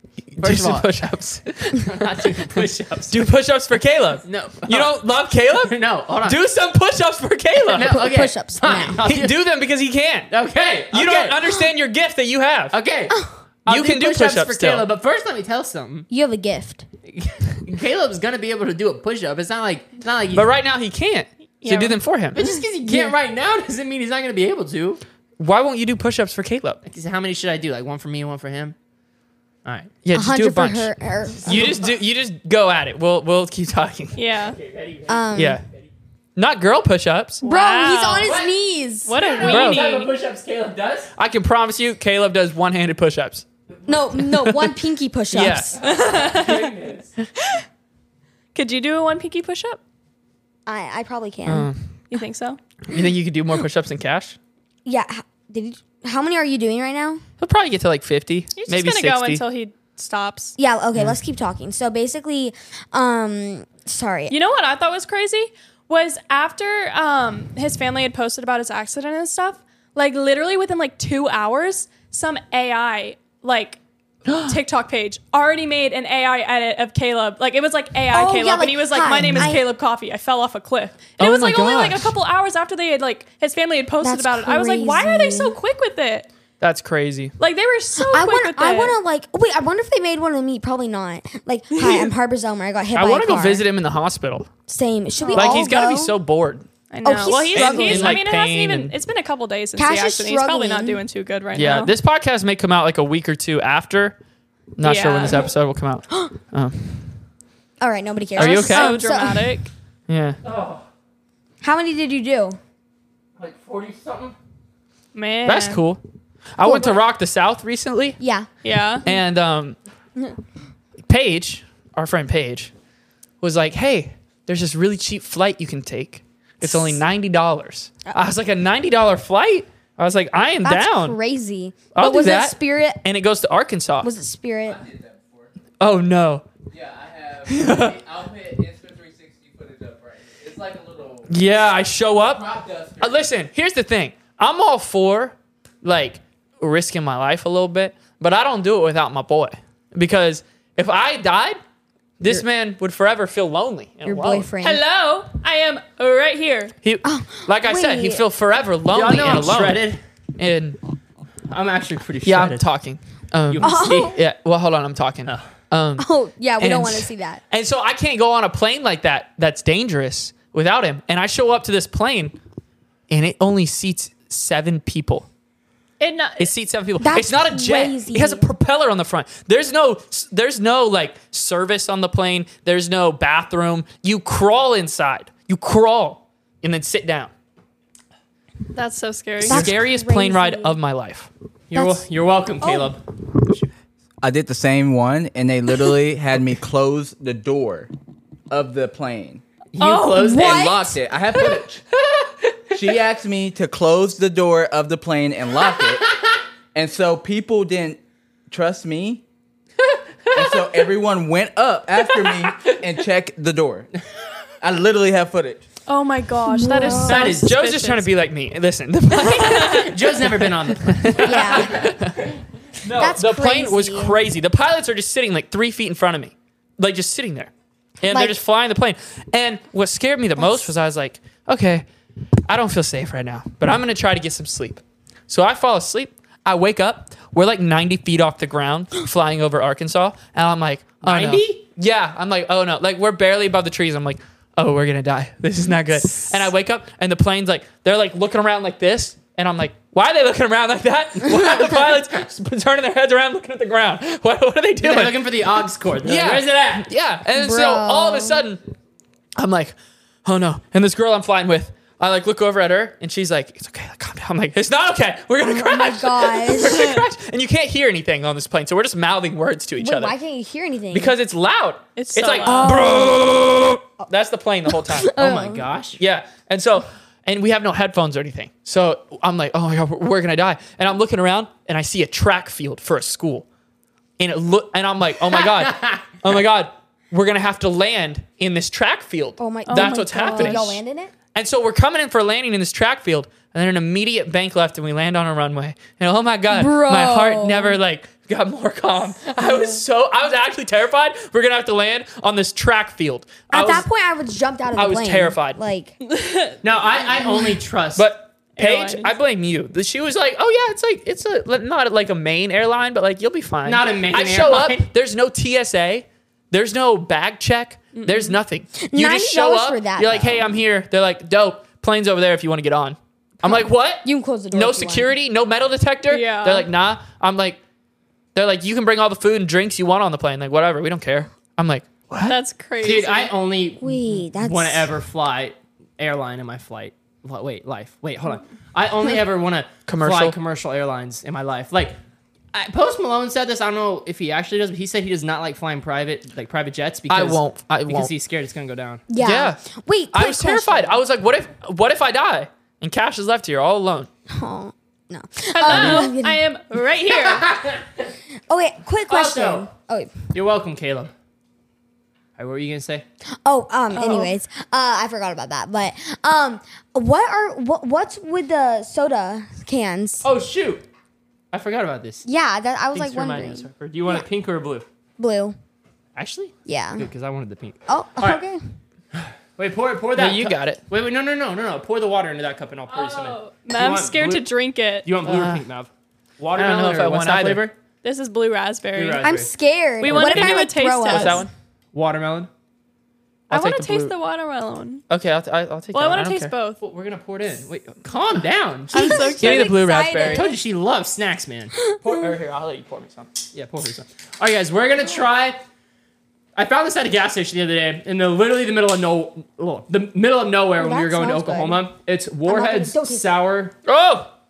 First of some all- push-ups. I'm not doing push-ups. do push-ups for Caleb. No. You don't love Caleb? No. Hold on. Do some push-ups for Caleb. No, okay. push-ups Fine. now. I'll He- do them because he can. Okay. You okay. don't understand your gift that you have. Okay. I'll You can do push-ups for still. Caleb, but first let me tell something. you have a gift. Caleb's gonna be able to do a push-up. It's not like it's not like. He's, But right now he can't. So Yeah. do them for him. but just because he can't right now doesn't mean he's not gonna be able to. Why won't you do push-ups for Caleb? He said, How many should I do? Like one for me, one for him. All right. Yeah, just do a 100 for bunch. her. er, her- You just do. You just go at it. We'll we'll keep talking. Yeah. um, Yeah. Not girl push-ups. Bro, he's Wow. on his What? knees. What a Bro. weenie. push-ups Caleb does? I can promise you, Caleb does one-handed push-ups. No, no, one pinky push ups. Yes. Could you do a one pinky push up? I, I probably can. Mm. You think so? you think you could do more push-ups than Cash? Yeah. h- Did you, how many are you doing right now? He'll probably get to like fifty, He's maybe just gonna sixty. go until he stops. Yeah. Mm. Okay. Let's keep talking. So basically, um, sorry. You know what I thought was crazy was after um, his family had posted about his accident and stuff. Like literally within like two hours, some AI like TikTok page already made an AI edit of Caleb. Like it was like AI Oh, yeah, Caleb, like, and he was like, "My "Hi, name is I- Caleb Coffee. I fell off a cliff." And Oh it was my like only like a gosh. couple hours after they had like his family had posted That's about it. I was like, "Why are they crazy. so quick with it?" That's crazy. Like they were so Oh I quick want. with it. I want to like. Wait. I wonder if they made one of me. Probably not. Like, hi, I'm Harper Zelmer. I got hit. I by want a to go car. visit him in the hospital. Same. Should we Like all he's got got to to be so bored. I know. oh, he's well, he's, struggling. he's Like I mean, it hasn't pain even. and- It's been a couple days since Cash the is accident. He's probably not struggling. doing too good right Yeah, now. this podcast may come out like a week or two after. Not sure when Yeah. this episode will come out. All right. Nobody cares. Are you That was okay? Oh, So Um, so- dramatic. Yeah. How many did you do? Like 40 something? Man. That's cool. I went to Rock the South recently, Yeah. Yeah. and um, Paige, our friend Paige, was like, "Hey, there's this really cheap flight you can take. It's only ninety dollars." I was like, "A ninety dollar flight?" I was like, "I am That's down." crazy. I'll but do was that. it Spirit? and it goes to Arkansas. Was it Spirit? oh no! Yeah, I have. I'll put Insta 360 footage up right. here. It's like a little Yeah, I show up. rock dust. Uh, listen, here's the thing. I'm all for like risking my life a little bit, but I don't do it without my boy because if I died, this man would forever feel lonely. And Your alone. boyfriend. Hello, I am right here. He, like I said, he'd Oh, wait. feel forever Y'all lonely know and I'm alone. shredded. And I'm actually pretty yeah, I'm shredded. talking. Um, You wanna Oh. yeah. Well, hold on, I'm talking. Oh. Um, Oh yeah. We don't And- want to see that. And so I can't go on a plane like that. That's dangerous without him. And I show up to this plane, and it only seats seven people. It not, It seats seven people. That's it's not a jet. crazy. It has a propeller on the front. There's no, there's no like service on the plane. There's no bathroom. You crawl inside. You crawl and then sit down. that's so scary. That's Scariest plane ride crazy. of my life. You're, wel- That's- you're welcome, Caleb. I did the same one, and they literally had me close the door of the plane You Oh, closed what? and locked it. I have footage. she asked me to close the door of the plane and lock it, and so people didn't trust me. And so everyone went up after me and checked the door. I literally have footage. oh my gosh, that is so That is Joe's just trying to be like me. Listen, the plane, it. Joe's never been on the plane. Yeah. That's the plane was crazy. crazy. The pilots are just sitting like three feet in front of me, like just sitting there, and Like- they're just flying the plane. And what scared me the most was I was like, okay, I don't feel safe right now, but I'm gonna try to get some sleep. So I fall asleep. I wake up. We're like 90 feet off the ground, flying over Arkansas, and I'm like, oh, 90? No. Yeah, I'm like, oh no, like we're barely above the trees. I'm like, oh, we're gonna die. This is not good. And I wake up, and the plane's like, they're like looking around like this, and I'm like, why are they looking around like that? Why are the pilots turning their heads around, looking at the ground? What, what are they They're doing? looking for the aux cord. They're like, Yeah. Where's it at? Yeah. And so Bro. all of a sudden, I'm like, oh no. And this girl I'm flying with, I like look over at her and she's like, it's okay, like, calm down. I'm like, it's not okay. We're gonna crash. Oh my We're gosh. gonna crash. And you can't hear anything on this plane, so we're just mouthing words to each Wait, other. why can't you hear anything? Because it's loud. It's so like loud. bro. That's the plane the whole time. Oh my gosh. Yeah. And so, and we have no headphones or anything. So I'm like, oh my God, we're, we're going to die. And I'm looking around and I see a track field for a school. And it look, and I'm like, oh my God, oh my God, we're going to have to land in this track field. oh my. That's oh my what's gosh. happening. Did y'all land in it? And so we're coming in for a landing in this track field, and then an immediate bank left, and we land on a runway. And oh my god, Bro. my heart never like got more calm. I was so I was actually terrified. We're gonna have to land on this track field. I At was, that point, I was jumped out of the I was plane. terrified. Like, No, I, I only trust. But Paige, Airlines. I blame you. She was like, "Oh yeah, it's like it's a not like a main airline, but like you'll be fine." Not a main I show airline. up. There's no TSA. There's no bag check. There's nothing. You just show $90 up. for that, you're like, though. "Hey, I'm here." They're like, "Dope. Plane's over there if you want to get on." I'm like, "What? you can close the door. no if you want. security, no metal detector?" Yeah. They're like, "Nah." I'm like, They're like, you can bring all the food and drinks you want on the plane. Like, whatever. We don't care. I'm like, That's crazy. Dude, I only Wait, that's want to ever fly airline in my flight. Li- Wait, life. Wait, hold on. I only ever want to fly Commercial? commercial airlines in my life. Like, I, Post Malone said this. I don't know if he actually does, but he said he does not like flying private, like private jets. Because, won't. I because won't. he's scared it's gonna go down. Yeah. Yeah. Wait, I was terrified. I was like, what if, what if I die and Cash is left here all alone? Oh, no. Hello, I am right here. Oh wait, quick question. Also- oh, wait. You're welcome, Caleb. All right, what were you gonna say? oh, um. Anyways, uh, I forgot about that. But um, what are what what's with the soda cans? Oh shoot, I forgot about this. Yeah, that I was Thanks like for reminding wondering. us. Harper. Do you want a pink or a blue? Blue. Actually, Yeah. because I wanted the pink. Oh, right. okay. Wait, pour pour No, that. you cu- got it. Wait, wait, no, no, no, no, no. Pour the water into that cup and I'll pour you some in. Oh, You I'm want scared blue- to drink it. You want blue Uh, or pink, Mav? Watermelon know if or I what's want that either. flavor? This is blue raspberry. Blue raspberry. I'm scared. We what wanted if to I do a like taste throw test. What's that up? one? Watermelon. I I'll take want to the taste blue. the watermelon. Okay, I'll, t- I- I'll take Well, that I one. want to don't taste care. both. Well, we're gonna pour it in. Wait, calm down. I I'm so Give me the blue raspberry. told you she loves snacks, man. Pour, or here, I'll let you pour me some. Yeah, pour her some. All right, guys, we're gonna try. I found this at a gas station the other day in the literally the middle of no, oh, the middle of nowhere when we that were going to smells good. Oklahoma. It's gonna- Warhead's don't taste it. sour. Oh!